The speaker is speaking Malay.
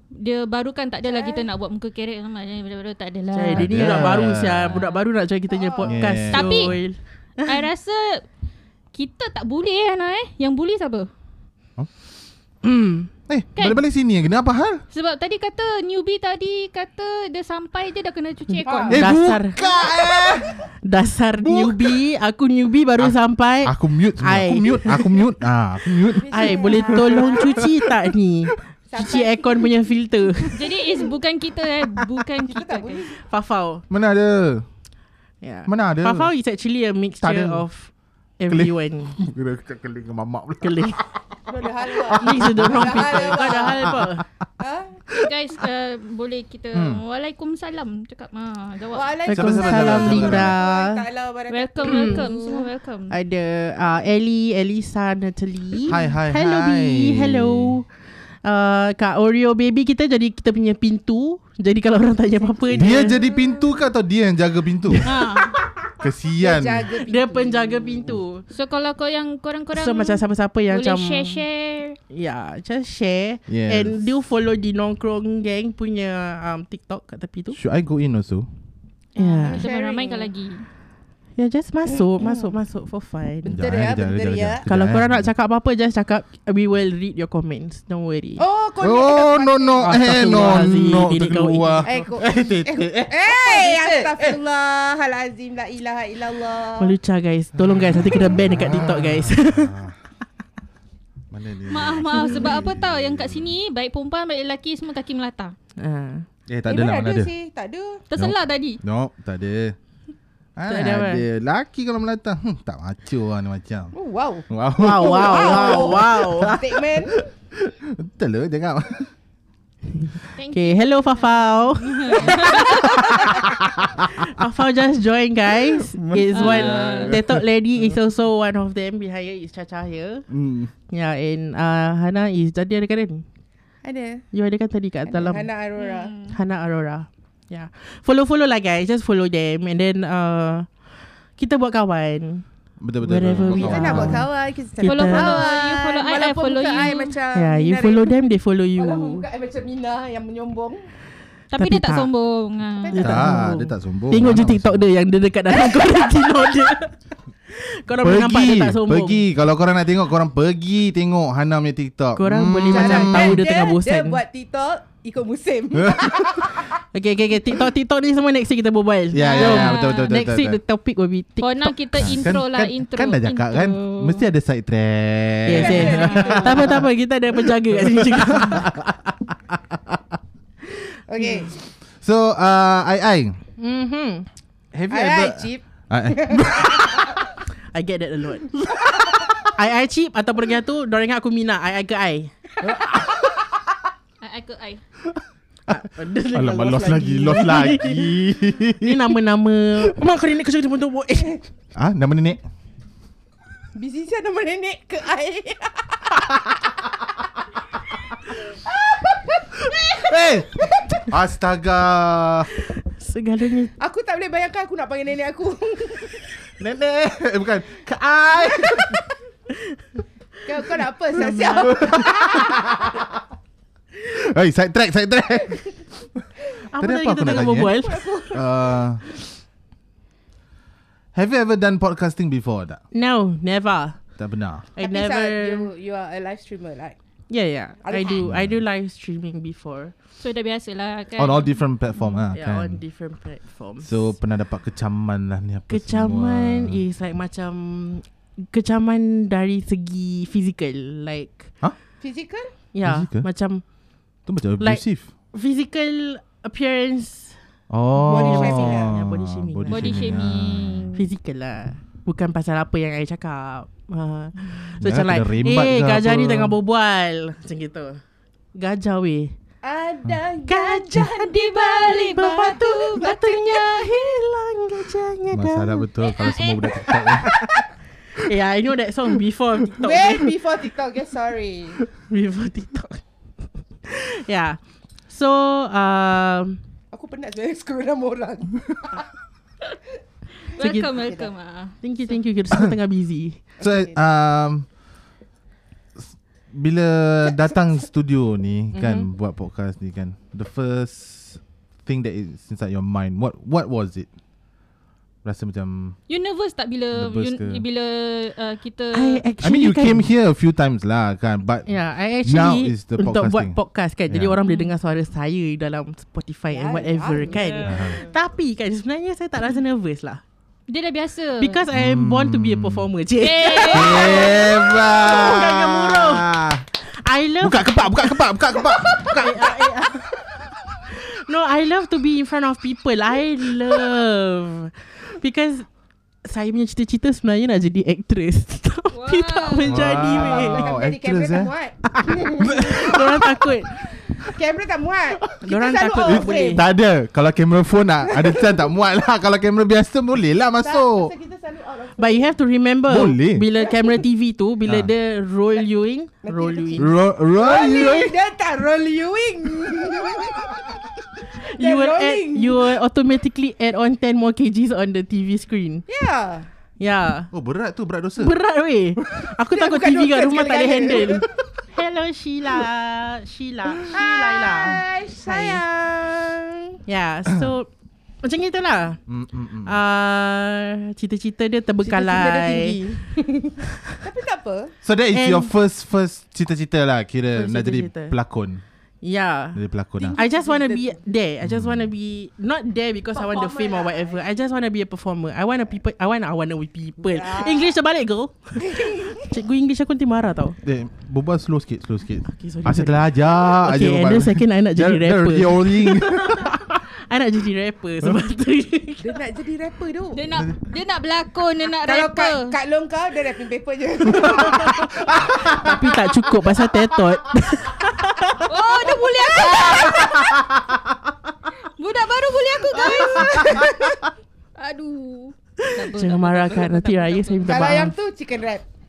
dia baru kan tak adalah kita nak buat muka kerek sama dia baru-baru tak adalah. Cai, dia ni Ada. lah. budak baru sia Budak baru nak join kita punya podcast Yeah. Oh. Tapi- Yul. I rasa kita tak boleh eh Hana eh. Yang boleh siapa? Hmm Eh balik-balik sini Kena apa hal Sebab tadi kata newbie tadi kata dia sampai je dah kena cuci aircon. Eh Ah. Dasar. bukan eh. Dasar Bukan. newbie Aku newbie baru sampai Aku mute semua Aku Eh. Ai. mute Aku mute ah, Aku mute Ai boleh tolong cuci tak ni? Cuci aircon punya filter. Jadi is bukan kita eh, bukan kita. tak guys. boleh. Fafau. Mana ada Yeah. Ya. Mana ada Fafau is actually a mixture ada. of everyone. Kena cakap keling dengan mamak pula Kelih. Kau dah hal lah. Mix with the wrong Dah hal people. Kau lah. dah hal apa? Ha? Guys uh, boleh kita hmm. Waalaikumsalam cakap ha jawab. Waalaikumsalam Salam, Linda. Ta'ala wa barakatuh. Welcome welcome semua welcome. Ada uh, Ellie, Elisa, Natalie. Hi, hi, Hello hi. B. Hello. uh, kat Oreo Baby kita jadi kita punya pintu. Jadi kalau orang tanya apa-apa Dia jadi pintu ke atau dia yang jaga pintu? Kesian. Jaga dia penjaga pintu. So kalau kau yang korang-korang So macam siapa-siapa yang boleh macam share-share. Yeah, just Ya, share Yes. and do follow di Nongkrong Gang punya um, TikTok kat tepi tu. Should I go in also? Yeah. Kita ramai kau lagi. Yeah, just masuk, masuk, masuk for fun. Jangan, Betul ya, jangan, jangan, betul ya. jangan. Kalau Jangan. korang nak cakap apa-apa Just cakap We will read your comments Don't worry Oh, kau ni Oh no no eh no Astaghfirullahalazim. no Ini kau terkeluar. Eh, kau- Eh titik. Eh, hey, astagfirullahalazim la ilaha illallah. Maluca guys Tolong guys Nanti kena ban dekat TikTok guys Mana ni? Maaf maaf sebab apa tahu yang kat sini baik perempuan baik lelaki semua kaki melata. Ah. Eh Eh, tak ada lah mana mana ada. sih? Tak ada. Terselah tadi. No, tak ada. Ah, ada apa? ada. Laki kalau melata, hmm, tak maco lah ni macam. Oh, wow. Wow. Wow wow wow wow Statement. Betul lah cakap. Thank you. Okay hello Fafau Fafau just join guys Is one TikTok lady is also one of them Behind her is Caca here Hmm. Yeah and uh, Hana is Jadi ada kan Ada. You ada kan tadi kat dalam Hana Aurora. Hana Aurora. Yeah. Follow-follow lah guys. Just follow them. And then uh, kita buat kawan. Betul betul. Wherever we Kita are. nak buat kawan. Kita nak Kita- buat Follow follow. kawan. You follow I, I Walaupun follow muka I you. macam yeah, Ya, you Mina follow Ray- them, they follow you. Walaupun muka I macam Mina yang menyombong. Tapi Tapi dia tak tak. sombong. Ha. Dia tak Tak, sombong. Ah, dia tak sombong. Tengok je Mana TikTok sombong? dia yang dia dekat dalam Quarantino dia. Korang boleh nampak Pergi, dia tak sombong. pergi. Kalau korang nak tengok, korang pergi tengok Hana punya TikTok. Hmm. Korang boleh Jangan. macam tahu dia Dan tengah bosan. Dia buat TikTok ikut musim. Okay, okay, okay. TikTok, TikTok ni semua next week kita berbual. Ya, ya, Jom. ya, betul betul betul. Next week betul, the topic will be For Oh, now TikTok. kita Kan, intro lah kan, intro. kan dah cakap kan intro. Mesti ada side track Yes, yes. tak apa, tak apa. Kita ada penjaga kat sini juga. Okay. So uh, I I mm-hmm. Have you ever Alright, Cip. I, I. I get that a lot. I I cheap ataupun dengan tu, dorang ingat aku Mina. I I ke I. I, I ke I. Alamak lost lagi Lost lagi Ni nama-nama Mak kau nenek kerja dia pun tubuh Eh Ah, Nama nenek Busy siapa nama nenek ke I? Hey Astaga Segalanya Aku tak boleh bayangkan aku nak panggil nenek aku. Nenek Eh bukan Ke I kau, kau nak apa? Siap-siap. Hey side track Side track Apa Tadi tadi apa kita aku nak tengah tanya, eh? berbual uh, Have you ever done podcasting before tak? No Never Tak pernah I Tapi never Sat, you, you are a live streamer like. Yeah yeah I do I do live streaming before So dah biasa lah kan. On all different platform ah, Yeah kan? on different platforms So pernah dapat kecaman lah ni apa Kecaman semua. is like macam Kecaman dari segi physical Like Physical? Yeah Physical? Macam Tu macam like- abusive Physical appearance Oh ah. Body shaming lah. Ya, body shaming lah. Body shaming. Physical lah Bukan pasal apa yang I cakap ha. So Jangan macam like kena rembat Eh ke gajah apa." ni tengah berbual Macam gitu Gajah weh Ada Hmm. Gajah di balik batu Batunya hilang gajahnya lah. Masalah betul Kalau semua budak TikTok ni. Yeah I know that song before TikTok Way before TikTok, okay, sorry. Before TikTok Yeah So um, Aku penat sebenarnya screw nama orang. Welcome, welcome. ah. Thank you thank you Kita semua tengah busy So um, s- Bila datang studio ni Kan Buat podcast ni kan The first Thing that is Inside your mind What what was it? Rasa macam You nervous tak bila Nervous you, ke? bila uh, kita I I mean actually you kan- came here a few times lah kan But Ya. Yeah, I Now actually is the untuk podcasting. buat podcast kan. Jadi Yeah. orang boleh dengar suara saya dalam Spotify Yeah, and whatever yeah. kan. Tapi kan sebenarnya saya tak rasa nervous lah. dia dah biasa. Because I am born to be a Hmm. performer. Cik. Hmm. Eh, Hebat Bukan yang murah. I love Buka kepak Buka kepak Buka kepak Buka No, I love to be in front of people. I love because saya punya cita-cita sebenarnya nak jadi actress. Tapi Wow. tak menjadi Wow. weh. Oh, Jadi kamera actress, tak eh? muat. Hmm. Orang takut. Kamera tak muat. Kita Diorang selalu takut off eh. tak boleh. frame. Tak ada Kalau kamera phone nak Ada chance tak muat lah Kalau kamera biasa boleh lah Tak, masuk pasal kita selalu out of But you have to remember Boleh. Bila kamera TV tu Ah. Bila dia roll you in Roll you in Ro- Roy, Dia tak roll you wing You will rolling. add You will automatically add on 10 more kgs on the TV screen Yeah Yeah Oh berat tu berat dosa. Berat weh Aku Dia takut bukan TV kat doktor rumah tak boleh sekali-kali. handle Hello Sheila Sheila Sheila Hai sayang Yeah so Macam itulah Mm, mm, mm. uh, Cita-cita dia terbekalai Cita-cita dia tinggi Tapi tak apa So that is and- your first first cita-cita lah kira First nak jadi cita-cita. pelakon. Yeah Jadi pelakon lah. Ya. I just want to be there. I just want to be not there because I want the fame lah. or whatever. I just want to be a performer. I want to people. I want I want to be people. Ya. English terbalik girl. Cikgu English aku nanti marah tau. Eh, berbual slow sikit, slow sikit. Okay, sorry. Asyik sorry. telah ajak Okay, and the second I nak jadi rapper. I nak jadi rapper sebab tu. Dia nak jadi rapper tu Dia nak dia nak berlakon, dia nak Kalau rapper. kat, kat long kau Dia rapping paper je Tapi tak cukup pasal tetot. Oh, dia bully aku. Budak baru bully aku guys. Aduh. Tak apa, tak Jangan apa, marah tak apa, Kak. tak apa, Nanti tak apa, tak raya saya minta Kalau yang maaf. tu chicken rap